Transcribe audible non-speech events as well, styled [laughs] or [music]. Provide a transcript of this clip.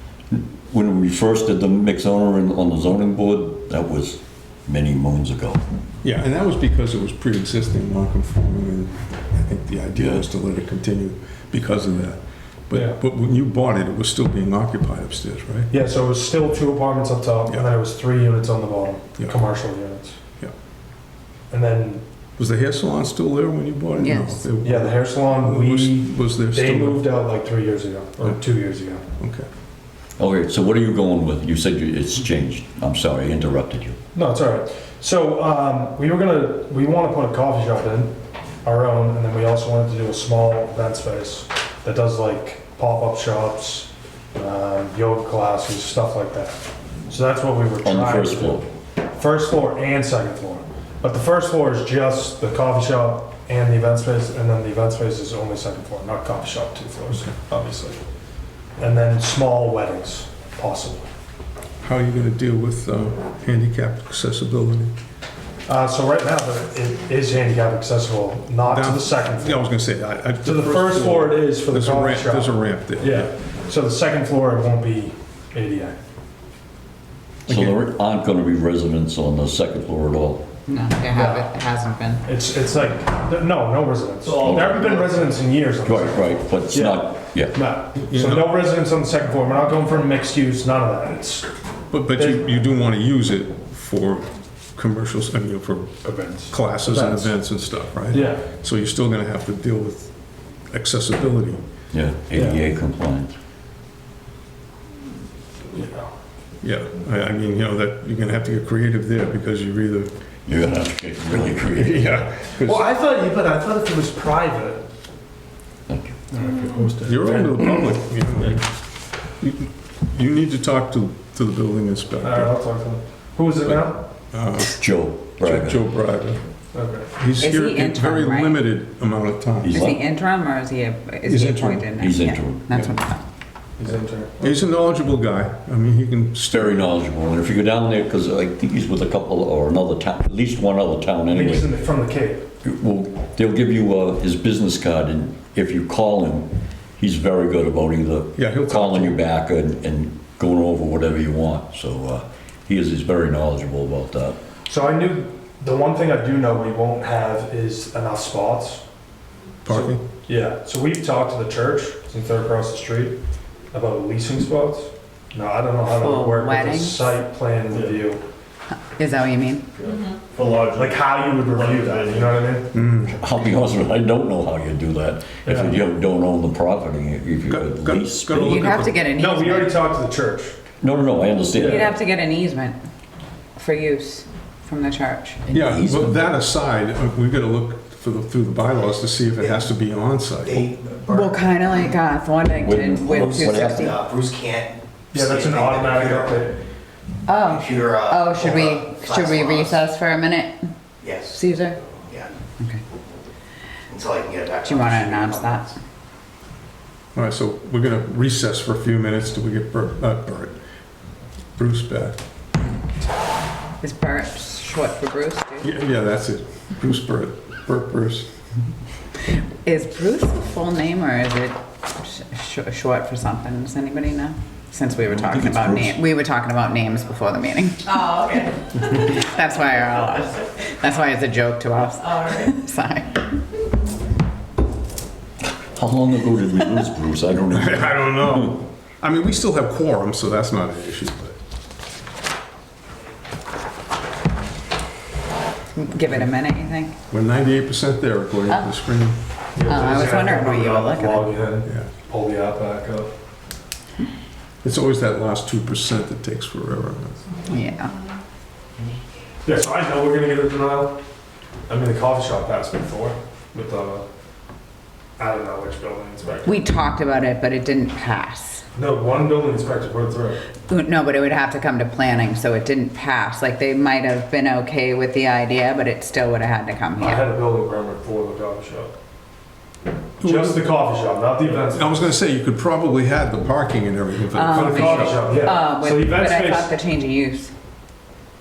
When we first did the mix owner in- on the zoning board, that was many moons ago. Yeah, and that was because it was pre-existing non-conforming, and I think the idea was to let it continue because of that. Yeah. But, but when you bought it, it was still being occupied upstairs, right? Yeah, so it was still two apartments up top, and then it was three units on the bottom, Yeah. commercial units. Yeah. And then, Was the hair salon still there when you bought it? No, Yes. it- yeah, the hair salon, Was, we, was there still? they moved out like three years ago, or two years ago. Okay. Okay, Oh, so what are you going with? You said you- it's changed. I'm sorry, I interrupted you. No, it's all right. So um, we were gonna, we want to put a coffee shop in, our own, and then we also wanted to do a small event space that does like pop-up shops, um, yoga classes, stuff like that. So that's what we were On the trying to first floor. do. First floor and second floor. But the first floor is just the coffee shop and the event space, and then the event space is only second floor, not coffee shop, two floors, obviously. And then small weddings, possibly. How are you gonna deal with uh, handicap accessibility? Uh, so right now, the- it is handicap accessible, not to Down- the second Yeah, I floor. was gonna say, I, I. To the first floor it is for the There's a coffee ramp, there's a shop. ramp there. Yeah, so the second floor, it won't be ADA. So there aren't going to be residents on the second floor at all. No, there haven't, hasn't been. It's, it's like, th- no, no residents. There haven't been residents in years. on the Right, second right, but it's Yeah. not, yeah. floor. No, You so know- no residents on the second floor, we're not going for mixed use, none of that, it's But, but you, you do wanna use it for commercials, I mean, for events. classes and Events. events and stuff, right? Yeah, So you're still gonna have to deal with accessibility. Yeah, ADA compliant. you know. Yeah, I, I mean, you know, that, you're gonna have to get creative there because you're either, [laughs] You're going to have to get really creative. yeah. 'cause Well, I thought you, but I thought if it was private, You're open to the public, you know. You- You need to talk to, to the building All right, inspector, I'll talk to them. Who is it now? uh, Joe Joe Braga. Joe Braga. Okay. He's Is here he in very interim, right? limited amount of time. He's Is he what? interim or is he, a- He's is he interim. appointed now? He's Yeah, interim, That's yeah. what I thought. He's intern. He's a knowledgeable guy, I mean, he can It's very knowledgeable, and if you go down there, because I think he's with a couple, or another town, at least one other town I think he's anyway. in the- from the Cape. Well, they'll give you uh, his business card, and if you call him, he's very good about Yeah, either he'll talk calling to you back and, and going over whatever you want, so uh, he is, he's very knowledgeable about that. [laughs] So I knew, the one thing I do know we won't have is enough spots. parking. Yeah, so we've talked to the church, since they're across the street, about leasing spots. Now, I don't know how to For work with a weddings? site plan review, Is that what you mean? For large, like how you would review that, you know what I mean? Mm. I'll be honest with you, I don't know how you do that, Yeah. if you don't own the property, if you Go- could go- lease. go space. to look You'd at have the- to get an No, we already easement. talked to the church. No, no, no, I understand. You'd have to get an easement for use from the church. Yeah, well, Easement. that aside, uh, we gotta look for the, through the bylaws to see if it has to be on-site. they, Well, kind of like uh, Thorndiketon Wouldn't- with what's- what happened? 260. uh, Bruce can't. Yeah, that's an say anything. automatic Computer- update. Oh, Computer. uh, oh, should we, over should we class laws. recess for a minute, Yes, Caesar? yeah, Okay. until I can get it back. Do you want to announce that? All right, so we're gonna recess for a few minutes till we get Bert, not Bert, Bruce back. Is Bert short for Bruce? too? Yeah, yeah, that's it. Bruce Burt, Burt Bruce. Is Bruce a full name or is it sh- sh- short for something? Does anybody know? Since we were I think talking it's about Bruce. name, we were talking about names before the meeting. [laughs] Oh, okay, [laughs] That's why you're all, that's why it's a joke to us. all right. [laughs] Sorry. How long ago did we lose Bruce? I don't [laughs] know. [laughs] I don't know. I mean, we still have quorum, so that's not an issue, but Give it a minute, you think? we're ninety-eight percent there according to the screen. Yeah, Oh, so I was he's gonna wondering what you were looking at. Log in, Yeah. pull the app back up. It's always that last two percent that takes forever. Yeah. Yeah, so I know we're gonna get a denial. I mean, the coffee shop passed before with, uh, I don't know which building inspector. We talked about it, but it didn't pass. No, one building inspector put it through. No, but it would have to come to planning, so it didn't pass. Like, they might have been okay with the idea, but it still would have had to come I had here. a building permit for the coffee shop. Who- Just the coffee shop, not the event I was gonna say, you could probably have the parking and everything for the Um, For the coffee coffee shop. shop, yeah. Uh, So with- event But I thought space, the change of use.